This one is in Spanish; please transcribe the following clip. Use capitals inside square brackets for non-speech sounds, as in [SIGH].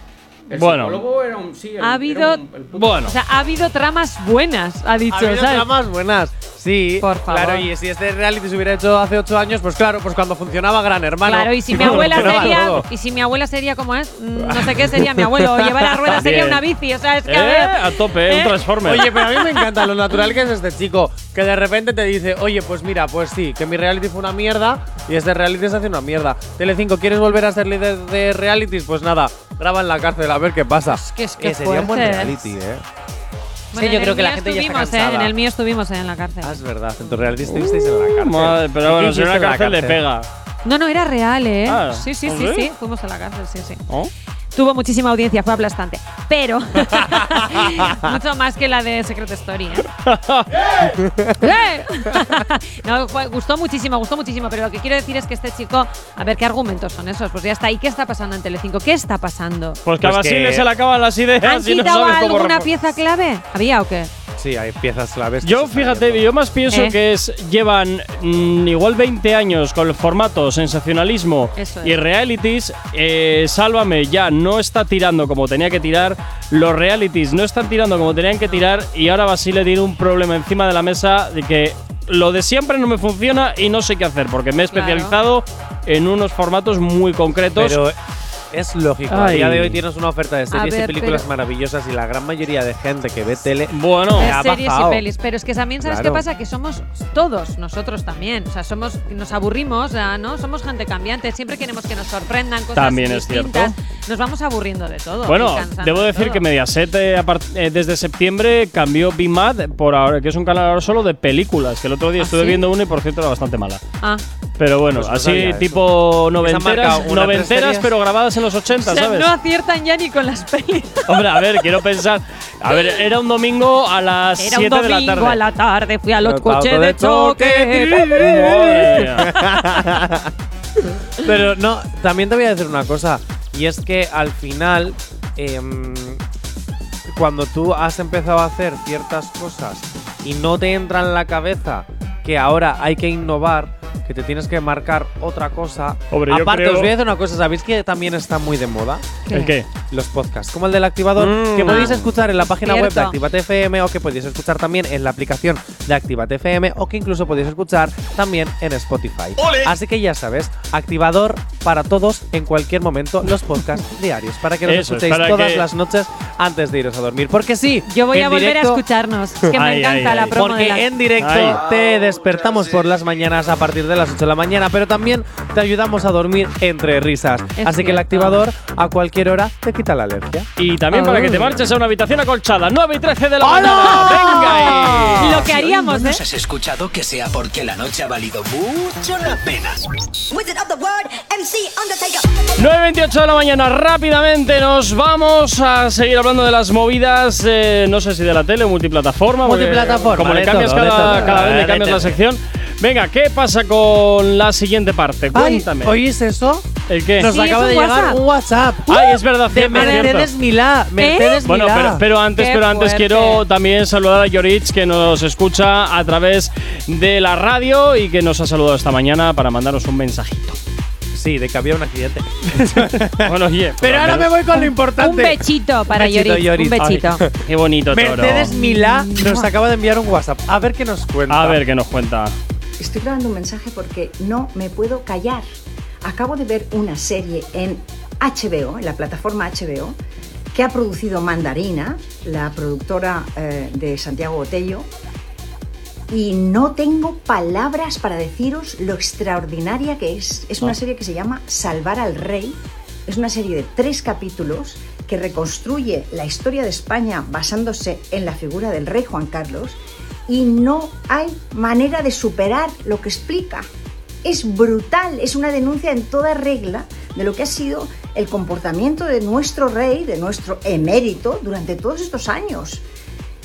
El Bueno. psicólogo era un... Sí, Ha el- era habido- un- el puto- Bueno, O sea, ha habido tramas buenas, ha dicho. Ha habido ¿sabes? tramas buenas. Sí, Por favor. claro, y si este reality se hubiera hecho hace ocho años, pues claro, pues cuando funcionaba Gran Hermano. [LAUGHS] Claro, y si [LAUGHS] mi cuando abuela funcionaba sería, todo. y si mi abuela sería como es, Mm, no sé qué sería [LAUGHS] mi abuelo, llevar la rueda sería Bien. una bici, o sea, es que a Eh, ver, a tope, eh, un ¿Eh? transformer. Oye, pero a mí [LAUGHS] me encanta lo natural que es este chico, que de repente te dice, oye, pues mira, pues sí, que mi reality fue una mierda y este reality se hace una mierda. Telecinco, ¿quieres volver a ser líder de realities? Pues nada, graba en la cárcel a ver qué pasa. Es que es que Eh, sería un buen fuerte. reality, ¿eh? Bueno, Sí, yo en creo el que la mío gente ya está estuvimos, eh, cansada. en el mío estuvimos eh, en la cárcel. Ah, es verdad, en tu reality estuvisteis en la cárcel. Madre, ¿Y pero qué bueno, si en hiciste una en la cárcel le cárcel? pega. No, no, era real, ¿eh? Ah, sí, sí, sí, ¿sí? sí, fuimos a la cárcel, sí, sí. ¿Oh? ¿no? Tuvo muchísima audiencia, fue aplastante, [LAUGHS] pero [LAUGHS] mucho más que la de Secret Story, ¿eh? [LAUGHS] ¡Eh! [LAUGHS] no, fue- gustó muchísimo, gustó muchísimo, pero lo que quiero decir es que este chico, a ver qué argumentos son esos, pues ya está, ¿y qué está pasando en Telecinco? ¿Qué está pasando? Pues que a Pues que- Basile se le acaban las [LAUGHS] ¿Han ideas y no quitado sabes cómo alguna reform- pieza clave? ¿Había o qué? Sí, hay piezas claves. que Yo, se están fíjate, yendo. yo más pienso Eh. que es llevan mm, igual 20 años con el formato sensacionalismo Eso es. y realities. eh, Sálvame ya no está tirando como tenía que tirar. Los realities no están tirando como tenían que tirar. Y ahora Basile tiene un problema encima de la mesa de que lo de siempre no me funciona y no sé qué hacer porque me he Claro. especializado en unos formatos muy concretos. Pero es lógico, a Ay. día de hoy tienes una oferta de series y ver, películas pero- maravillosas y la gran mayoría de gente que ve tele bueno, Eh, Es ha series bajado. y pelis. Pero es que también, ¿sabes Claro. qué pasa? Que somos todos, nosotros también. O sea, somos, nos aburrimos, ah, ¿no? Somos gente cambiante. Siempre queremos que nos sorprendan cosas También es distintas. Nos vamos aburriendo de todo. Bueno, y cansando debo de decir todo. que Mediaset eh, a part- eh, desde septiembre cambió Be Mad por ahora, que es un canal ahora solo de películas, que el otro día ¿Ah, estuve sí? viendo una y por cierto era bastante mala. Ah, Pero bueno, Pues no así sabía eso. marcado tipo noventeras, una, tres noventeras series. pero grabadas en los 80, o sea, ¿sabes? no aciertan ya ni con las [LAUGHS] pelis. Hombre, a ver, quiero pensar. A ver, era un domingo a las Era un 7 de la domingo tarde. a la tarde, fui a los Los coches autos de de choque. choque. Madre mía. Pero no, también te voy a decir una cosa, y es que al final, em, cuando tú has empezado a hacer ciertas cosas y no te entra en la cabeza que ahora hay que innovar, que te tienes que marcar otra cosa. Hombre, yo Aparte, creo- os voy a decir una cosa, ¿sabéis que también está muy de moda? ¿El qué? Los podcasts, como el del activador, Mm. que podéis Ah, escuchar en la página web de cierto. Activate FM o que podéis escuchar también en la aplicación de Activate FM o que incluso podéis escuchar también en Spotify. Así que ya sabes, activador para todos en cualquier momento los [LAUGHS] podcasts diarios para que los Eso es, escuchéis para todas que- las noches antes de iros a dormir. Porque sí, Yo voy en a volver directo- a escucharnos. Es que me Ay, encanta ay, la ay. promo de las- porque en directo Ay. te despertamos por las mañanas a partir de las 8 de la mañana, pero también te ayudamos a dormir entre risas. Es Así que el cierto. activador a cualquier hora te quita la alergia. Y también para que te marches a una habitación acolchada, 9 y 13 de la mañana. ¡Venga ahí! Lo que haríamos, Si hoy no ¿eh? nos has escuchado que sea porque la noche ha valido mucho la pena. Wizard of the Word, MC Undertaker. 9.28 de la mañana, rápidamente nos vamos a seguir hablando de las movidas, eh, no sé si de la tele o multiplataforma. porque Multiplataforma, Como le de cambias todo, de cada, todo. cada vez Ah, le de cambias la tele. sección. Venga, ¿qué pasa con la siguiente parte? Ay, Cuéntame. ¿Oís eso? ¿El qué? Nos Sí, acaba es de un llegar WhatsApp. ¿Eh? un WhatsApp. Ay, es verdad, De cierto, cierto. Mercedes Milá. Mercedes Bueno, Milá. pero, pero antes, Qué pero antes fuerte. quiero también saludar a Jorich que nos escucha a través de la radio y que nos ha saludado esta mañana para mandarnos [LAUGHS] un mensajito. Sí, de que había un accidente. bueno, oye. pero ahora me voy con lo importante. Un bechito para Un bechito, Yoriz. Un Yoriz. bechito. [LAUGHS] Qué bonito toro. Mercedes Milá nos acaba de enviar un WhatsApp. A ver qué nos cuenta. A ver qué nos cuenta. Estoy grabando un mensaje porque no me puedo callar. Acabo de ver una serie en HBO, en la plataforma HBO, que ha producido Mandarina, la productora eh, de Santiago Botello, y no tengo palabras para deciros lo extraordinaria que es. Es una serie que se llama Salvar al Rey. Es una serie de tres capítulos que reconstruye la historia de España basándose en la figura del rey Juan Carlos y no hay manera de superar lo que explica. Es brutal, es una denuncia en toda regla de lo que ha sido el comportamiento de nuestro rey, de nuestro emérito, durante todos estos años.